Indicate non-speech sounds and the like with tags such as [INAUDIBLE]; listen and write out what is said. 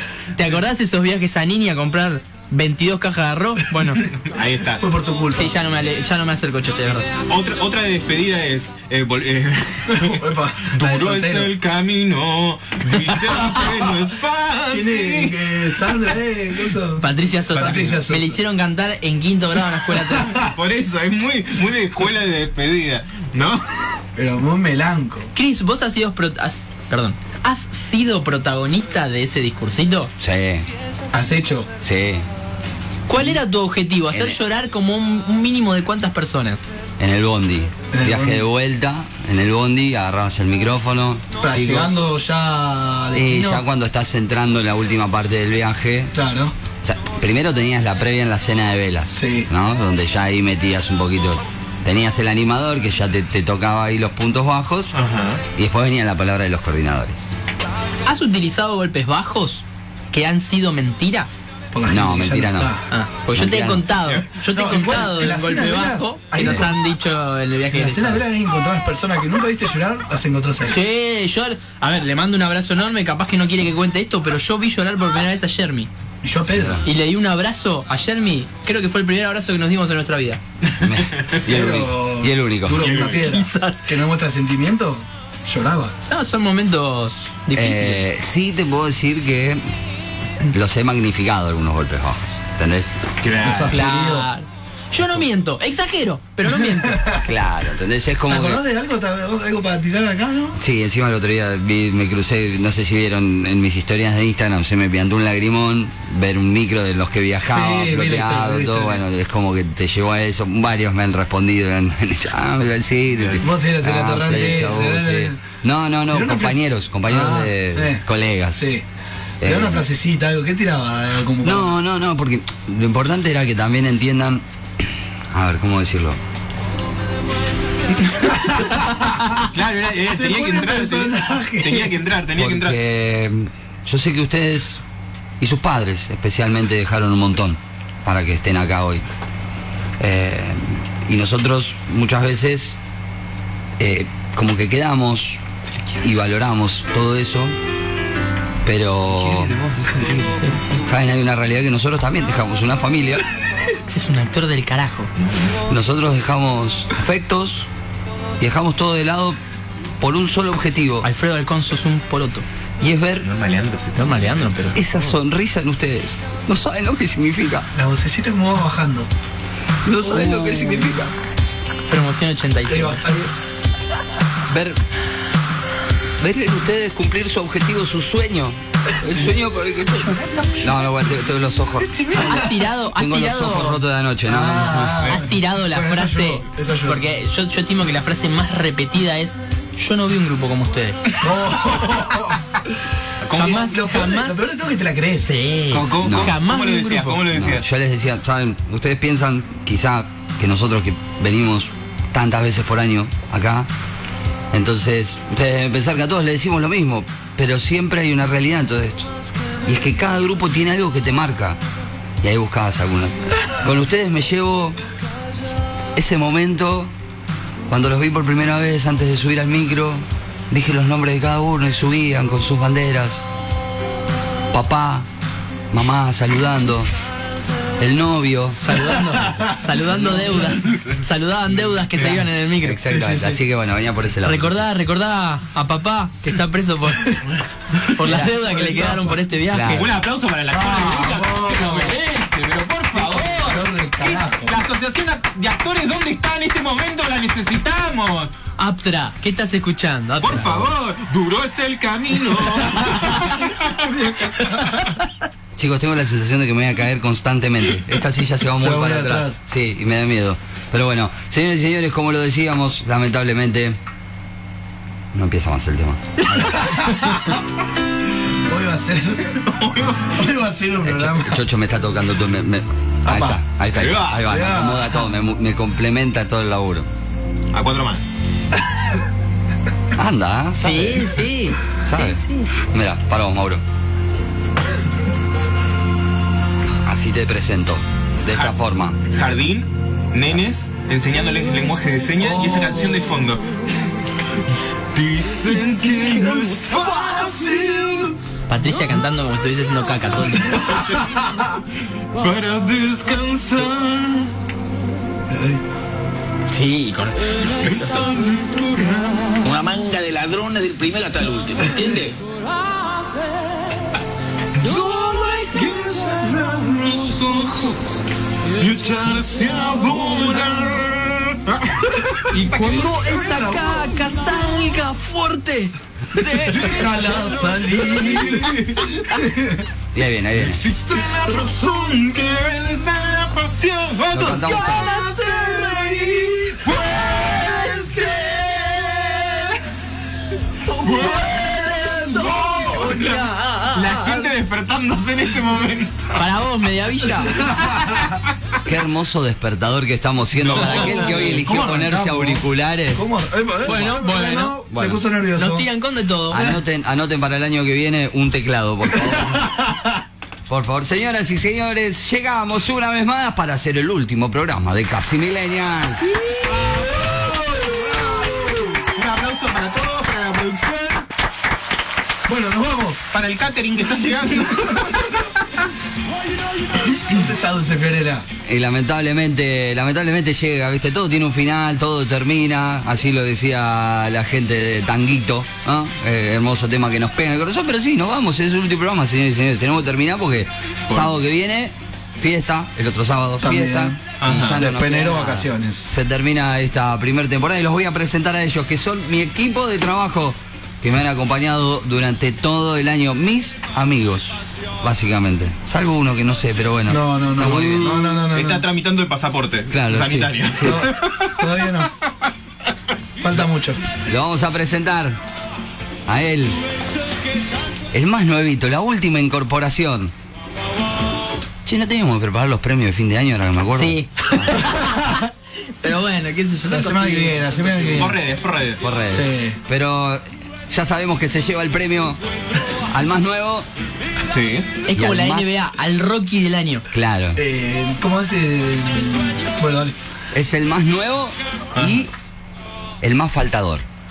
¿Te acordás esos viajes a Nini a comprar 22 cajas de arroz? Bueno, Ahí está. Fue [LAUGHS] por tu culpa. sí, ya no me, ale- ya no me acerco, choche, de verdad. Otra, otra despedida es. eh, vol- eh, [LAUGHS] Epa, la de duro es soltero. el camino. Dicen que no [LAUGHS] es fácil. Tiene que Sandra, eh, cosa. Patricia Sosa. Patricia Sosa. Me la hicieron cantar en quinto grado en la escuela. atrás. [LAUGHS] [LAUGHS] Por eso, es muy, muy de escuela de despedida, ¿no? Pero muy melanco. Chris, vos has sido, pro- has- perdón, has sido protagonista de ese discursito. Sí, Has hecho. sí. ¿Cuál era tu objetivo? ¿Hacer En- llorar como un, un mínimo de cuántas personas? En el bondi. En el Viaje bondi. de vuelta, en el bondi, agarrabas el micrófono. Para chicos. llegando ya al Eh, destino. ya cuando estás entrando en la última parte del viaje, Claro. O sea, primero tenías la previa en la cena de velas, Sí. ¿no? Donde ya ahí metías un poquito. Tenías el animador que ya te, te tocaba ahí los puntos bajos. Y después venía la palabra de los [LAUGHS] coordinadores. [LAUGHS] ¿Has utilizado golpes bajos que han sido mentira? Por la No, gente que mentira ya no. está. Ah, porque yo te he Mentira. contado, yo te No, he igual, contado en del la cena golpe de velas, bajo que ahí nos te- han dicho en el viaje En la de cena de velas encontrabas personas que nunca viste llorar, las encontrás ahí. Sí, yo, a ver, le mando un abrazo enorme, capaz que no quiere que cuente esto, pero yo vi llorar por primera vez a Jeremy. Y yo a Pedro. Y le di un abrazo a Jeremy, creo que fue el primer abrazo que nos dimos en nuestra vida. y, el Pedro, único, y el único. Duro como una piedra. Quizás. Que no muestra sentimiento, lloraba. No, son momentos difíciles. Eh, sí te puedo decir que los he magnificado algunos golpes bajos. ¿Entendés? Claro. claro. Yo no miento, exagero, pero no [LAUGHS] miento. Claro, ¿entendés? Es ¿Te como acordás que. de algo? ¿Te- ¿Algo para tirar acá, no? Sí, encima el otro día vi- me crucé, no sé si vieron en mis historias de Instagram, se me piantó un lagrimón, ver un micro de los que viajaban, Sí, vi la historia, bloqueado, vi la todo, historia. bueno, es como que te llevó a eso, varios me han respondido, han, han [LAUGHS] dicho, ah, mira, sí, te- Vos eras el atorrante flecha, vos, ese, sí. eh. No, no, no, Tiró una compañeros, frase- compañeros Ah, de eh. colegas. Sí. Tiraba Eh. una frasecita, algo. ¿Qué tiraba? Eh, Como No, no, no, porque lo importante era que también entiendan. A ver, ¿cómo decirlo? Claro, era- [LAUGHS] era- Se tenía que pone entrar. personaje. Tenía, tenía que entrar, tenía que entrar. Porque mm, yo sé que ustedes y sus padres especialmente dejaron un montón para que estén acá hoy. Eh, y nosotros muchas veces eh, como que quedamos y valoramos todo eso, pero saben hay una realidad que nosotros también dejamos una familia. Es un actor del carajo. Nosotros dejamos afectos y dejamos todo de lado por un solo objetivo. Alfredo Alconso es un poroto. Y es ver No es maleandro, pero. esa sonrisa en ustedes. No saben lo que significa. La vocecita como va bajando. No saben lo que significa. Promoción Ahí 85. va, ahí Ver. Ver en ustedes cumplir su objetivo, su sueño. El sueño por el [LAUGHS] que. No, no, bueno, tengo, tengo los ojos. Has tirado, has Tengo los ojos tirado. Ah. rotos de anoche, no, no, no, no. va. Has tirado la Bueno, eso frase. ayudó, eso ayudó. Porque yo, yo estimo que la [LAUGHS] frase más repetida es. Yo no vi un grupo como ustedes. ¿Cómo? Jamás, Lo peor, de- jamás. lo peor de todo es que te la crees. Sí. ¿Cómo, cómo- No. cómo- Jamás cómo lo vi un decías? grupo. ¿Cómo lo No, decías? yo les decía, saben, ustedes piensan quizá que nosotros que venimos tantas veces por año acá, entonces ustedes deben pensar que a todos le decimos lo mismo, pero siempre hay una realidad en todo esto. Y es que cada grupo tiene algo que te marca. Y ahí buscabas alguna. Con ustedes me llevo ese momento, cuando los vi por primera vez antes de subir al micro, dije los nombres de cada uno y subían con sus banderas. Papá, mamá saludando, el novio. Saludando, saludando deudas. Saludaban deudas que se iban en el micro. Exactamente, así que bueno, venía por ese lado. Recordá, recordá a papá que está preso por, por las deudas que le quedaron por este viaje. Claro. Un aplauso para la cara Bravo. que lo merece, pero por favor. calor del carajo. La asociación de actores, ¿dónde está en este momento? La necesitamos. Aptra, ¿qué estás escuchando? Aptra? Por favor, duro es el camino. Chicos, tengo la sensación de que me voy a caer constantemente. Esta silla se va muy va muy para atrás. atrás. Sí, y me da miedo. Pero bueno, señores y señores, como lo decíamos, lamentablemente. No empieza más el tema. Hoy va a ser. [LAUGHS] Hoy va a ser un El programa. Cho- el Chocho me está tocando tú, me- me- Ahí Apa. está, ahí está, ahí Ahí va, va, ahí va, ahí me va. acomoda todo, me, me complementa todo el laburo. [LAUGHS] A cuatro manos. Anda, ¿eh? ¿Sabe? Sí, sí. ¿Sabe? Mira, paramos, Mauro. Así te presento, de esta forma. Jardín, nenes, enseñándoles lenguaje de señas y esta canción de fondo. Dicen que no es fácil Patricia cantando como si estuviese haciendo caca todo el tiempo. para descansar. Sí, con. Una manga de ladrones del primero hasta el último, ¿entiendes? Solo hay que cerrar los ojos y echarse a volar. Y cuando esta caca salga fuerte, déjala salir. Y ahí viene, ahí viene. Existe una razón que vence la pasión. Lo Tus cantamos todo. ganas de reír. Puedes creer. Puedes volar. La gente despertándose en este momento. Ah, Para vos, Mediavilla. Qué hermoso despertador que estamos siendo para aquel que hoy eligió ¿Cómo arrancamos? ponerse auriculares. ¿Cómo? Eh, eh, Bueno, bueno, bueno. Se puso nervioso. Nos tiran con de todo. Anoten, anoten para el año que viene un teclado, por favor. Por favor, señoras y señores, llegamos una vez más para hacer el último programa de Casi Millennials. Un aplauso para todos, para la producción, Bueno, nos vamos. para el catering que está llegando. ¿Dónde está Dulce Fiorella? Y lamentablemente, lamentablemente llega, ¿viste? Todo tiene un final, todo termina, así lo decía la gente de Tanguito, ¿ah? Eh, hermoso tema que nos pega en el corazón, pero sí, nos vamos, es el último programa, señores y señores, tenemos que terminar porque sábado que viene, fiesta, el otro sábado, También. fiesta. y ya Ajá. no nos Después queda enero, nada. vacaciones. Se termina esta primera temporada y los voy a presentar a ellos, que son mi equipo de trabajo, que me han acompañado durante todo el año, mis amigos, básicamente. Salvo uno que no sé, pero bueno. No, no, no. Está muy bien. No, no, no, no. Ah, Está no. tramitando el pasaporte Claro, sanitario. sí, sí. No, todavía no. Falta mucho. Lo vamos a presentar a él. El más nuevito, la última incorporación. Che, no teníamos que preparar los premios de fin de año, ahora que me acuerdo. Sí. Pero bueno, qué sé yo, son La semana que cositas. viene, la semana que [LAUGHS] Por viene. redes, por redes. Por redes. Sí. Pero ya sabemos que se lleva el premio al más nuevo. Sí. Es Y como la además- NBA, al Rocky del año. Claro. Eh, ¿Cómo hace? Bueno, dale. Es el más nuevo y el más faltador.